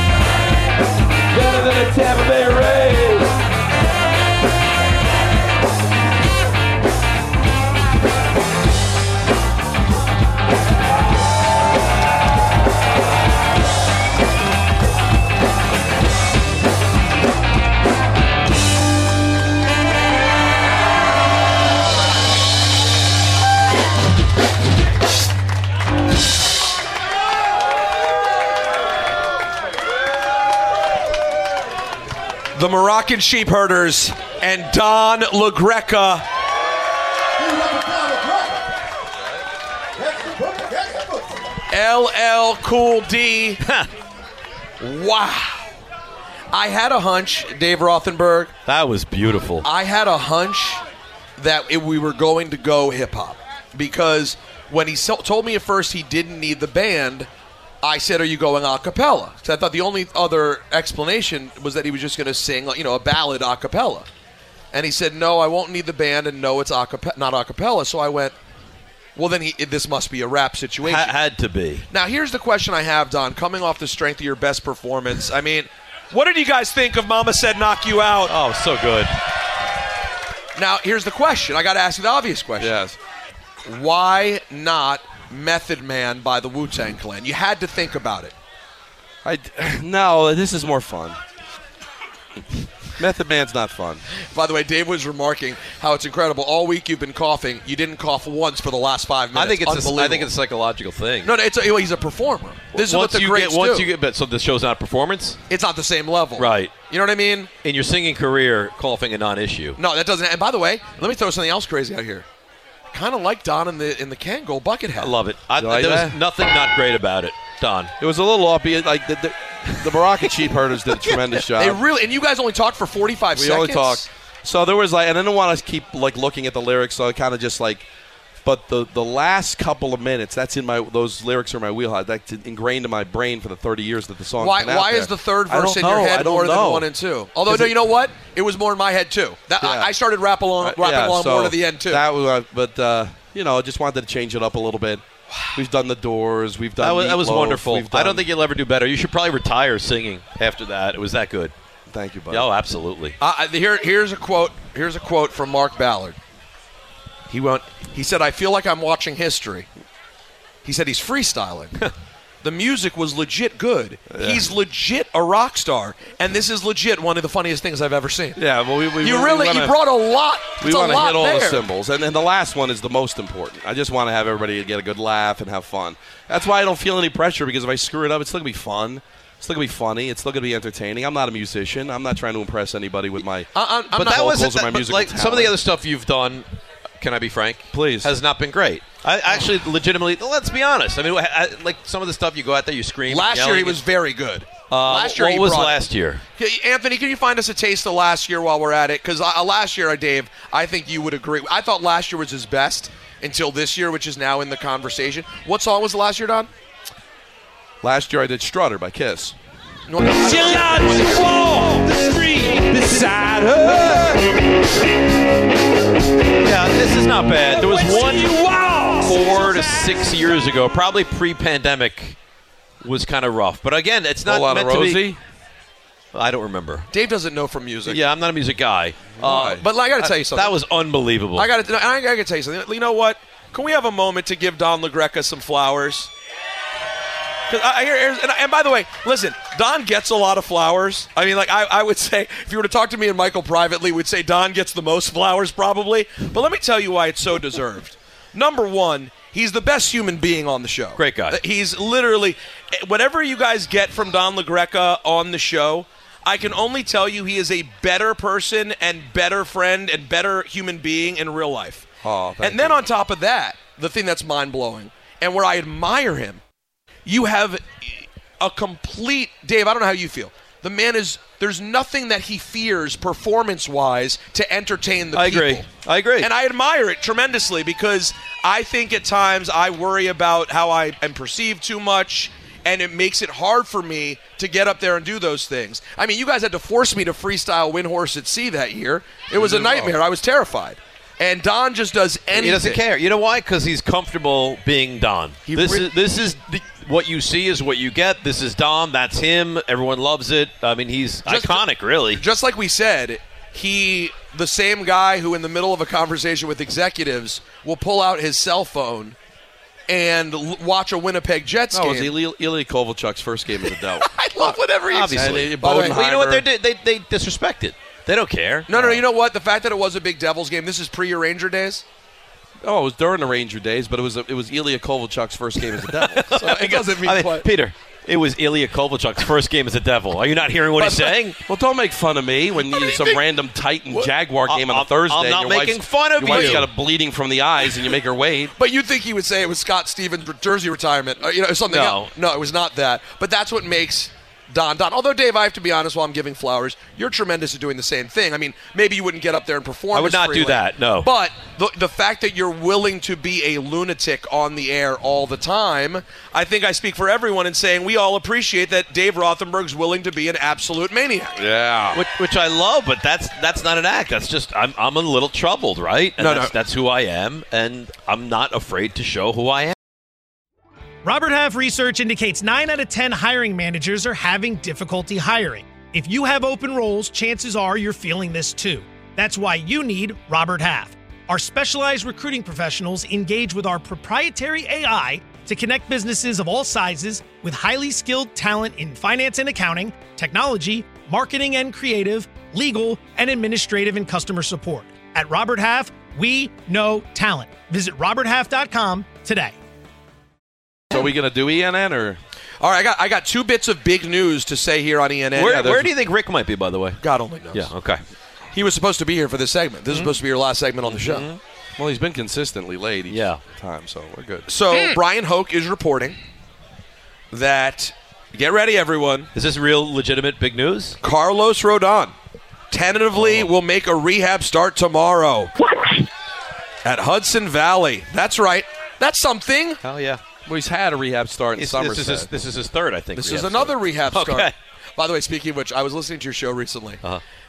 Better than a Tampa Bay Rays. the Moroccan sheep herders, and Don LaGreca. LL Cool D. wow. I had a hunch, Dave Rothenberg. That was beautiful. I had a hunch that it, we were going to go hip hop because when he so- told me at first he didn't need the band, I said, "Are you going a cappella?" Because I thought the only other explanation was that he was just going to sing, like, you know, a ballad a cappella. And he said, "No, I won't need the band, and no, it's a cappe- not a cappella." So I went, "Well, then he, this must be a rap situation." Ha- had to be. Now, here's the question I have, Don. Coming off the strength of your best performance, I mean, what did you guys think of Mama Said Knock You Out? Oh, so good. Now, here's the question. I got to ask you the obvious question. Yes. Why not Method Man by the Wu Tang Clan? You had to think about it. I no, this is more fun. Method Man's not fun. By the way, Dave was remarking how it's incredible. All week you've been coughing. You didn't cough once for the last five minutes. I think it's a, Unbelievable. I think it's a psychological thing. no, no. It's a, he's a performer. This is once what the you greats get, once do. you get, but so the show's not a performance it's not the same level, Right. You know what I mean? in your singing career. Coughing a non-issue. No, that doesn't. And by the way, let me throw something else crazy out here. Kind of like Don in the in the Kangol bucket hat. I love it. I, You like there was that? nothing not great about it, Don. It was a little offbeat. Like the, the, the Moroccan sheep herders did a tremendous job. They really and you guys only talked for forty five we seconds. only talked. So there was like, and I didn't want to keep like looking at the lyrics. So I kind of just like, but the the last couple of minutes, that's in my those lyrics are in my wheelhouse. That's ingrained in my brain for the thirty years that the song. Why, been out why there. is the third I verse don't in your know. head I don't more than know. one and two? Although, 'Cause no, it- you know what? It was more in my head too. That, Yeah. I, I started rap along, Uh, rapping along more so to the end too. That was, uh, but uh, you know, I just wanted to change it up a little bit. We've done the Doors. We've done. That was, that was Meatloaf, wonderful. we've I done- don't think you'll ever do better. You should probably retire singing after that. It was that good. Thank you, buddy. Oh, absolutely. Uh, I- here, here's a quote. Here's a quote from Mark Ballard. He went. He said, "I feel like I'm watching history." He said he's freestyling. the music was legit good. He's legit a rock star, and this is legit one of the funniest things I've ever seen. yeah, well, we, we You we really, wanna, you brought a lot. We It's a want to lot hit all the there. symbols, and then the last one is the most important. I just want to have everybody get a good laugh and have fun. That's why I don't feel any pressure because if I screw it up, it's still gonna be fun. It's still gonna be funny. It's still gonna be entertaining. I'm not a musician. I'm not trying to impress anybody with my I- I'm- I'm but not- that wasn't vocals or that, my but, musical like some of the talent. other stuff you've done. Can I be frank? Please. Has not been great. I actually legitimately. Let's be honest. I mean, I, I- like some of the stuff you go out there, you scream. Last year he yelling. was very good. Uh, last year what he was brought it. last year? Yeah, Anthony, can you find us a taste of last year while we're at it? Because uh, last year, uh, Dave, I think you would agree. I thought last year was his best until this year, which is now in the conversation. What song was last year, Don? last year I did Strutter by Kiss. She'll not walk the street beside her. Yeah, this is not bad. There was one Wow! four to six years ago, probably pre-pandemic, was kind of rough. But again, it's not Whole lot of meant to Rosie. be. I don't remember. Dave doesn't know from music. Yeah, I'm not a music guy. Uh, but I got to tell you something. That was unbelievable. I got to. I, I got to tell you something. You know what? Can we have a moment to give Don LaGreca some flowers? Because I, I hear, here's- and, and by the way, listen, Don gets a lot of flowers. I mean, like I, I would say, if you were to talk to me and Michael privately, we'd say Don gets the most flowers probably. But let me tell you why it's so deserved. Number one, he's the best human being on the show. Great guy. Uh, He's literally whatever you guys get from Don LaGreca on the show. I can only tell you he is a better person and better friend and better human being in real life. Aw, thank and then on top of that, the thing that's mind blowing and where I admire him you have a complete Dave. I don't know how you feel. The man is there's nothing that he fears performance wise to entertain the I people. agree. I agree. And I admire it tremendously because I think at times I worry about how I am perceived too much. And it makes it hard for me to get up there and do those things. I mean, you guys had to force me to freestyle Windhorse at Sea that year. It was a nightmare. I was terrified. And Don just does anything. he doesn't care. You know why? Because he's comfortable being Don. this re- is this is the, what you see is what you get. This is Don. That's him. Everyone loves it. I mean, he's Just- iconic, really. just like we said, he the same guy who in the middle of a conversation with executives will pull out his cell phone and l- watch a Winnipeg Jets That Oh, game. was Ilya, Ilya Kovalchuk's first game as a doubt. I love whatever he Obviously. said. And By the way- Well, you know what they're, they they disrespect it. They don't care. Uh, No, no, no. You know what? The fact that it was a big Devils game. This is pre your Ranger days. oh, it was during the Ranger days, but it was it was Ilya Kovalchuk's first game as a devil. So it doesn't mean I mean, what- Peter. It was Ilya Kovalchuk's first game as a Devil. Are you not hearing what he's saying? Well, don't make fun of me when you some random Titan Jaguar game on I'm- a Thursday. I'm and not your making wife's- fun of your wife's you. got a bleeding from the eyes, and you make her wait. But you think he would say it was Scott Stevens' jersey retirement? Or, you know, something. No. else. no, it was not that. But that's what makes Don Don. Although Dave, I have to be honest. While I'm giving flowers, you're tremendous at doing the same thing. I mean, maybe you wouldn't get up there and perform. I would as not do freely. that, no. But the the fact that you're willing to be a lunatic on the air all the time, I think I speak for everyone in saying we all appreciate that Dave Rothenberg's willing to be an absolute maniac. Yeah. Which, which I love, but that's that's not an act. That's just I'm I'm a little troubled, right? And No, that's, no. that's who I am, and I'm not afraid to show who I am. Robert Half research indicates 9 out of 10 hiring managers are having difficulty hiring. If you have open roles, chances are you're feeling this too. That's why you need Robert Half. Our specialized recruiting professionals engage with our proprietary AI to connect businesses of all sizes with highly skilled talent in finance and accounting, technology, marketing and creative, legal, and administrative and customer support. At Robert Half, we know talent. Visit roberthalf.com today. So are we gonna do E ENN or? All right, I got I got two bits of big news to say here on Where, ENN. Yeah, there's- where do you think Rick might be, by the way? God only knows. Yeah. Okay. He was supposed to be here for this segment. This is supposed to be your last segment on the show. Mm-hmm. Well, he's been consistently late each Yeah. time, so we're good. So Brian Hoke is reporting that get ready, everyone. Is this real, legitimate big news? Carlos Rodon Oh. tentatively will make a rehab start tomorrow at Hudson Valley. That's right. That's something. Hell yeah. Well, he's had a rehab start in This, Somerset. this is his, this is his third, I think. This is rehab another start. rehab Okay. Uh-huh. start. By the way, speaking of which, I was listening to your show recently.